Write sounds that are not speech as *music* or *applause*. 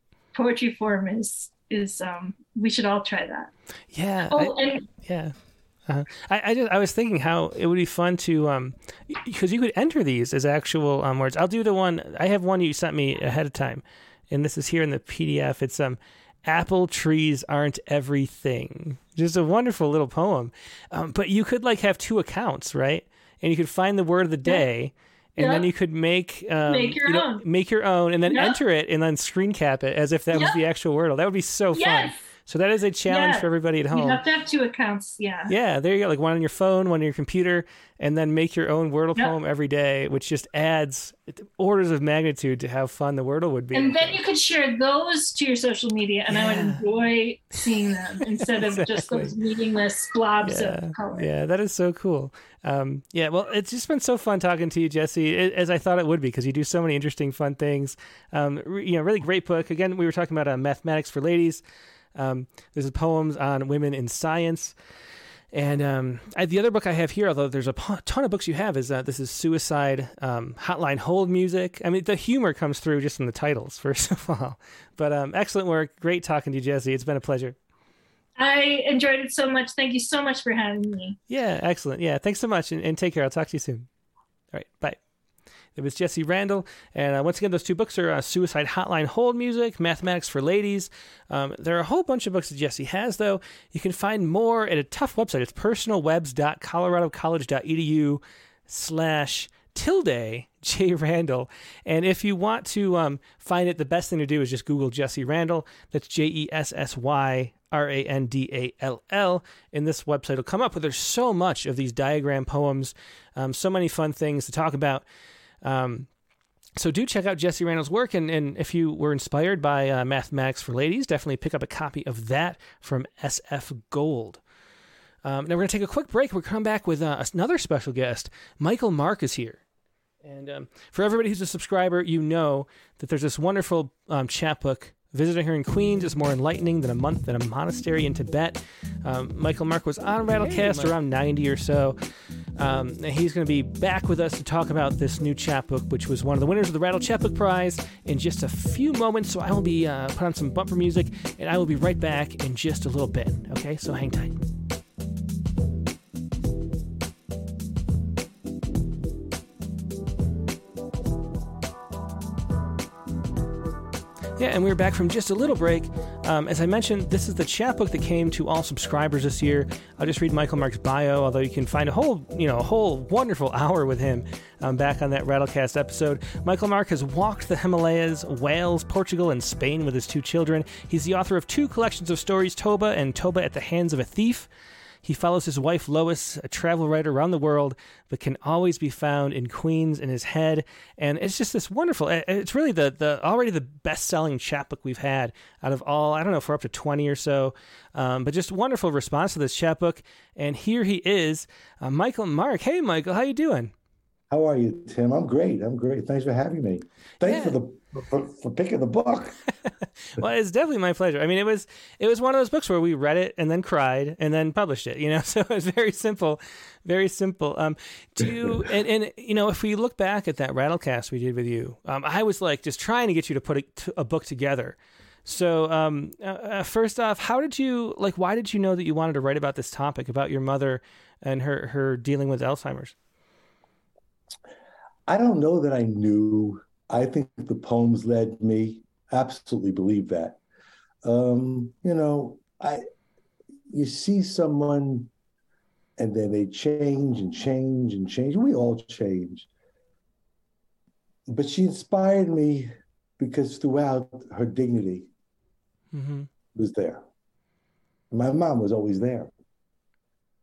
poetry form is is um, we should all try that. Yeah. Oh, I, and yeah. Uh, I, I just I was thinking how it would be fun to um because you could enter these as actual um, words. I'll do the one I have one you sent me ahead of time, and this is here in the PDF. It's um apple trees aren't everything. Just a wonderful little poem. Um, but you could like have two accounts, right? And you could find the word of the day. And Yeah. then you could make um, Make your you know, own. make your own, and then enter it, and then screen cap it as if that was the actual word. That would be so fun. So that is a challenge Yeah. for everybody at home. you have to have two accounts. Yeah. Yeah, there you go. Like one on your phone, one on your computer, and then make your own Wordle Yep. poem every day, which just adds orders of magnitude to how fun the Wordle would be. And then you could share those to your social media, and I would enjoy seeing them *laughs* instead of just those meaningless blobs yeah, of color. yeah, that is so cool. Um, yeah, well, it's just been so fun talking to you, Jessy, as I thought it would be, because you do so many interesting, fun things. Um, you know, really great book. Again, we were talking about uh, mathematics for ladies. Um, there's poems on women in science. And um, I, the other book I have here, although there's a ton of books you have, is uh, this is Suicide um, Hotline Hold Music. I mean, the humor comes through just in the titles, *laughs* first of all. But um, excellent work. Great talking to you, Jessy. It's been a pleasure. I enjoyed it so much. Thank you so much for having me. Yeah, excellent. Yeah, thanks so much, and, and take care. I'll talk to you soon. All right, bye. It was Jessy Randall, and uh, once again, those two books are uh, Suicide Hotline Hold Music, Mathematics for Ladies. Um, there are a whole bunch of books that Jessy has, though. You can find more at a tough website. It's personalwebs.coloradocollege.edu slash tilde J Randall. And if you want to um, find it, the best thing to do is just Google Jessy Randall. That's J E S S Y R A N D A L L. And this website will come up. But there's so much of these diagram poems, um, so many fun things to talk about. Um, so do check out Jessy Randall's work, and, and if you were inspired by uh, Mathematics for Ladies, definitely pick up a copy of that from SF Gold. Um, now we're going to take a quick break. We're coming back with uh, another special guest. Michael Mark is here. And um, for everybody who's a subscriber, you know that there's this wonderful um, chapbook. Visiting here in Queens is more enlightening than a month in a monastery in Tibet. Um, Michael Mark was on Rattlecast Mike. around 90 or so. Um, and he's going to be back with us to talk about this new chapbook, which was one of the winners of the Rattle Chapbook Prize, in just a few moments. So I will be uh, put on some bumper music, and I will be right back in just a little bit. Okay, so hang tight. Yeah, and we are back from just a little break. Um, as I mentioned, this is the chapbook that came to all subscribers this year. I'll just read Michael Mark's bio, although you can find a whole, you know, a whole wonderful *laughs* hour with him um, back on that Rattlecast episode. Michael Mark has walked the Himalayas, Wales, Portugal, and Spain with his two children. He's the author of two collections of stories, Toba and Toba at the Hands of a Thief. He follows his wife Lois, a travel writer around the world, but can always be found in Queens in his head. And it's just this wonderful. It's really the the already the best selling chapbook we've had out of all. I don't know if we're up to twenty or so, um, but just wonderful response to this chapbook. And here he is, uh, Michael Mark. Hey, Michael, how you doing? How are you, Tim? I'm great. I'm great. Thanks for having me. Thanks Yeah. for the for, for picking the book. *laughs* well, it's definitely my pleasure. I mean, it was it was one of those books where we read it and then cried and then published it. You know, *laughs* so it was very simple, very simple. Um, do you, *laughs* and and you know, if we look back at that Rattlecast we did with you, um, I was like just trying to get you to put a book together. So, um, uh, uh, first off, how did you like? Why did you know that you wanted to write about this topic about your mother and her her dealing with Alzheimer's? I don't know that I knew. I think the poems led me. Absolutely believe that. Um, you know, I you see someone and then they change and change and change. We all change. But she inspired me because throughout her dignity Mm-hmm. was there. My mom was always there.